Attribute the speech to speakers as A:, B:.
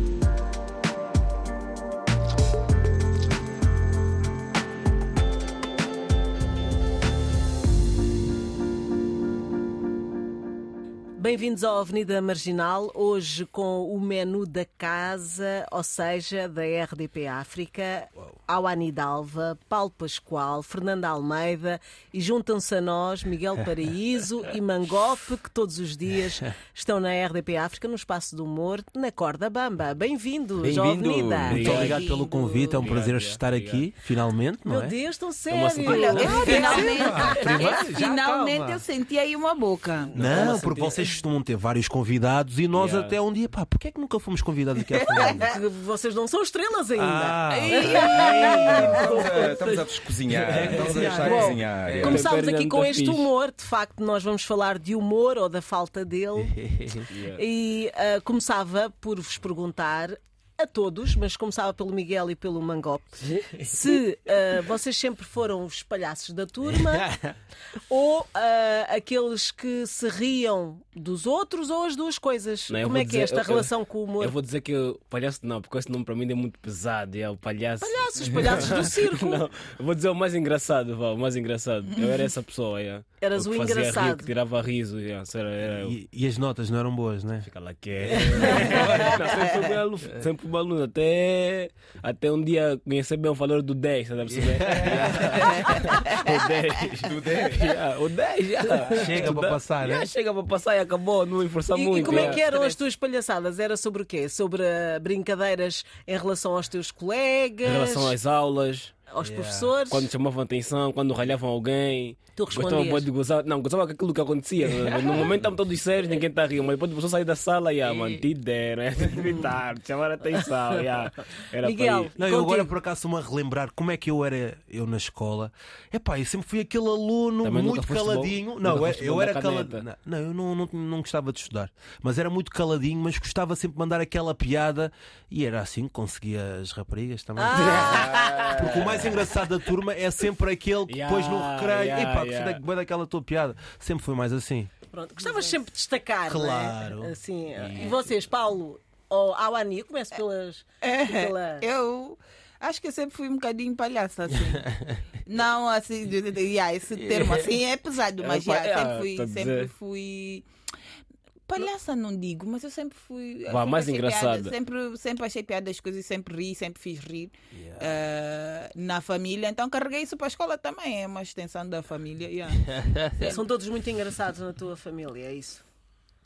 A: Bem-vindos à Avenida Marginal, hoje com o menu da casa, ou seja, da RDP África, Awani Dalva, Paulo Pascoal, Fernanda Almeida e juntam-se a nós Miguel Paraíso e Mangope, que todos os dias estão na RDP África, no Espaço do Humor, na Corda Bamba. Bem-vindos à
B: Bem-vindo!
A: Avenida.
B: Muito obrigado pelo
C: Bem-vindo.
B: convite, é um prazer estar aqui, finalmente, não
A: Meu
B: é?
A: Deus, estão
C: uma
A: sérios!
C: surpresa. Olha,
D: ah,
B: Primeiro,
D: Finalmente,
B: já,
D: finalmente
B: calma.
D: eu senti aí uma boca.
B: Não,
C: Não,
B: porque
C: não
B: vocês costumam ter vários convidados e nós
C: Yeah.
B: até um dia, pá, porquê é que nunca fomos convidados aqui à Fernanda?
A: Que vocês não são estrelas ainda.
B: Ah,
E: Estamos a- Estamos a descozinhar. Estamos a deixar
A: Bom,
E: cozinhar. é.
A: Começámos
C: Pepper
A: aqui
C: and
A: com
C: the
A: este
C: Fish.
A: humor, de facto, nós vamos falar de humor ou da falta dele. e ah, começava por vos perguntar a todos, mas começava pelo Miguel e pelo Mangope, se ah, vocês sempre foram os palhaços da turma ou ah, aqueles que se riam dos outros ou as duas coisas.
C: Não, eu
A: Como
C: vou
A: é que é
C: dizer-
A: esta
C: eu- eu-
A: relação com o humor?
C: Eu vou dizer que eu- palhaço não, porque esse nome para mim é muito pesado. É o palhaço.
A: Palhaços, palhaços do circo.
C: Não, eu vou dizer o mais engraçado, vá, o mais engraçado. Eu era essa pessoa, é.
A: Eras o
C: Eu que fazia rir,
A: engraçado.
C: que tirava riso, é. Sério, era eu.
B: e, e as notas não eram boas, não é?
C: Cala que
A: É.
C: Não, sempre fui bom aluno, sempre fui bom aluno, até, até um dia conhecer bem o valor do 10, estás a perceber? o 10. Do 10? o 10, yeah.
B: Chega
C: Estudar-
B: para passar,
C: yeah,
B: é?
C: Chega para passar e acabou, não
A: E-
C: enforçar
A: E,
C: muito.
A: como é
C: yeah.
A: que eram as tuas palhaçadas? Era sobre o quê? Sobre ah, brincadeiras em relação aos teus colegas,
C: Em relação às aulas,
A: aos professores?
C: quando chamavam atenção, quando ralhavam alguém.
A: Tu
C: Gostava
A: respondias?
C: bué de gozar. Não, gozava com aquilo que acontecia. No momento estamos todos sérios, ninguém está a rir. Mas depois a pessoa sair da sala e, ah, mano, te deram, é gritar, chamar a atenção. yeah. Era
A: Miguel,
C: para ir.
B: Não, eu agora
A: Contigo.
B: por acaso me a relembrar como é que eu era eu na escola. Epá, eu sempre fui aquele aluno
C: Também nunca
B: muito
C: foste
B: caladinho.
C: bom-
B: não,
C: nunca
B: eu-
C: foste bom
B: eu
C: na
B: era caladinho.
C: caneta.
B: Não, eu não, não, não gostava de estudar. Mas era muito caladinho, mas gostava sempre de mandar aquela piada e era assim que conseguia as raparigas também.
C: Ah!
B: Porque o mais engraçado da turma é sempre aquele que depois no
C: Yeah,
B: recreio.
C: yeah,
B: Epá,
C: yeah.
B: gostei bem daquela tua piada. Sempre foi mais assim.
A: Pronto, gostavas sempre de destacar,
B: Claro.
A: Não é? assim, E vocês, Paulo ou Awani? Eu começo pelas. pela...
D: É, Eu acho que eu sempre fui um bocadinho palhaça, assim. Não, assim, de- de- de- yeah, esse termo assim é ah, pesado, mas
C: É,
D: já,
C: pa- é,
D: sempre fui.
C: tá a
D: Sempre
C: dizer.
D: fui... Palhaça não digo, mas eu sempre fui. eu
C: Vá,
D: sempre
C: mais
D: achei
C: engraçada.
D: piada, sempre, sempre achei piada das coisas, sempre ri, sempre fiz rir eh, na família. Então carreguei isso para a escola também, é uma extensão da família. yeah.
A: São todos muito engraçados na tua família, é isso?